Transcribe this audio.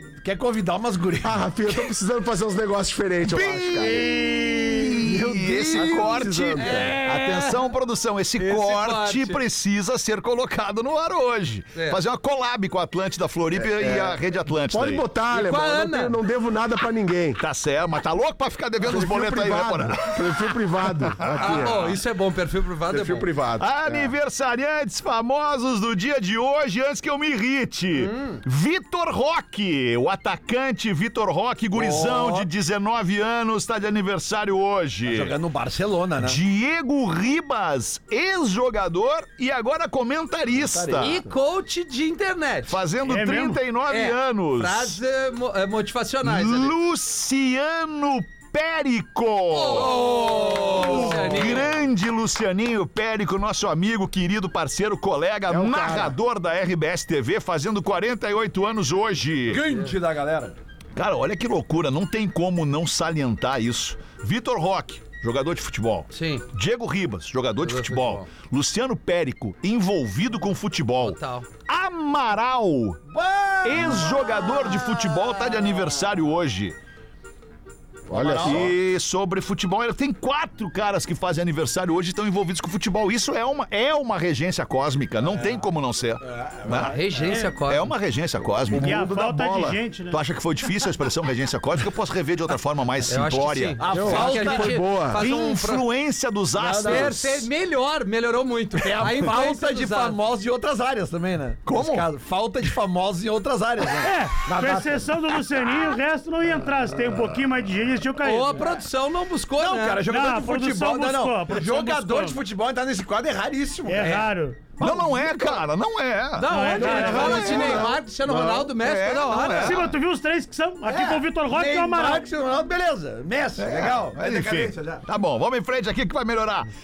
Quer convidar umas gurias. Ah, Rafinha, eu tô precisando fazer uns negócios diferentes, eu acho, cara. Meu Deus, esse corte. precisando, cara. Atenção, produção, esse, Esse corte, corte. precisa ser colocado no ar hoje. É. Fazer uma collab com a Atlântida Floripa e a Rede Atlântida. É, Pode aí. botar, E Alemão. com a Eu não, Ana? tenho- não devo nada pra ninguém. Tá certo, mas tá louco pra ficar devendo os boletos aí, né, Porã? Perfil privado. Aqui, Ah, bom, isso é bom. Perfil privado é bom. privado. Aniversariantes famosos do dia de hoje, antes que eu me irrite. Vitor Roque, o atacante Vitor Roque, gurizão de 19 anos, tá de aniversário hoje. Tá Jogando no Barcelona, né? Diego Ribas, ex-jogador e agora comentarista. E coach de internet. Fazendo É mesmo? 39 É, anos. Frases eh, mo- eh, motivacionais né? ali. Luciano Périco. Ô, Lucianinho. Grande Lucianinho Périco, nosso amigo, querido parceiro, colega, narrador da RBS TV, fazendo 48 anos hoje. Grande da galera. Cara, olha que loucura, não tem como não salientar isso. Vitor Roque, jogador de futebol. Sim. Diego Ribas, jogador de Jogador de futebol. Luciano Périco, envolvido com futebol. Total. Amaral, ex-jogador de futebol, tá de aniversário hoje. Olha só. E sobre futebol, ele tem quatro caras que fazem aniversário hoje e estão envolvidos com futebol. Isso é uma, é uma regência cósmica, É. não tem como não ser. né? Regência Costa. É uma regência cósmica. E a mundo da falta de bola. gente, né? Tu acha que foi difícil a expressão regência cósmica? Eu posso rever de outra forma mais Eu acho que sim. simplória. A Eu falta acho que foi gente boa. faz um pro- Influência dos astros. Perce- Melhor, melhorou muito. É a, influência falta de dos astros. famosos em outras áreas também, né? Como? Nesse caso, falta de famosos em outras áreas, né? É, com exceção do Lucianinho, o resto não ia entrar. Se tem um pouquinho mais de gente, eles tinham caído. Ou a produção não buscou, Não, né? cara, jogador Não, a de produção futebol. não, não. buscou, a produção Jogador buscou. de futebol entrar nesse quadro é raríssimo. É raro. Não, não é, cara, não é. Não, Não, é, onde não, ele é, fala não, assim, de é, Neymar, Cristiano Ronaldo, Messi, é, toda não hora. é. Sim, mas tu viu os três que são? Aqui É. com o Vitor Roque e o Neymar, Amaral. Cristiano Ronaldo, beleza. Messi, legal. Mas É enfim, decadência já. tá bom, vamos em frente aqui que vai melhorar.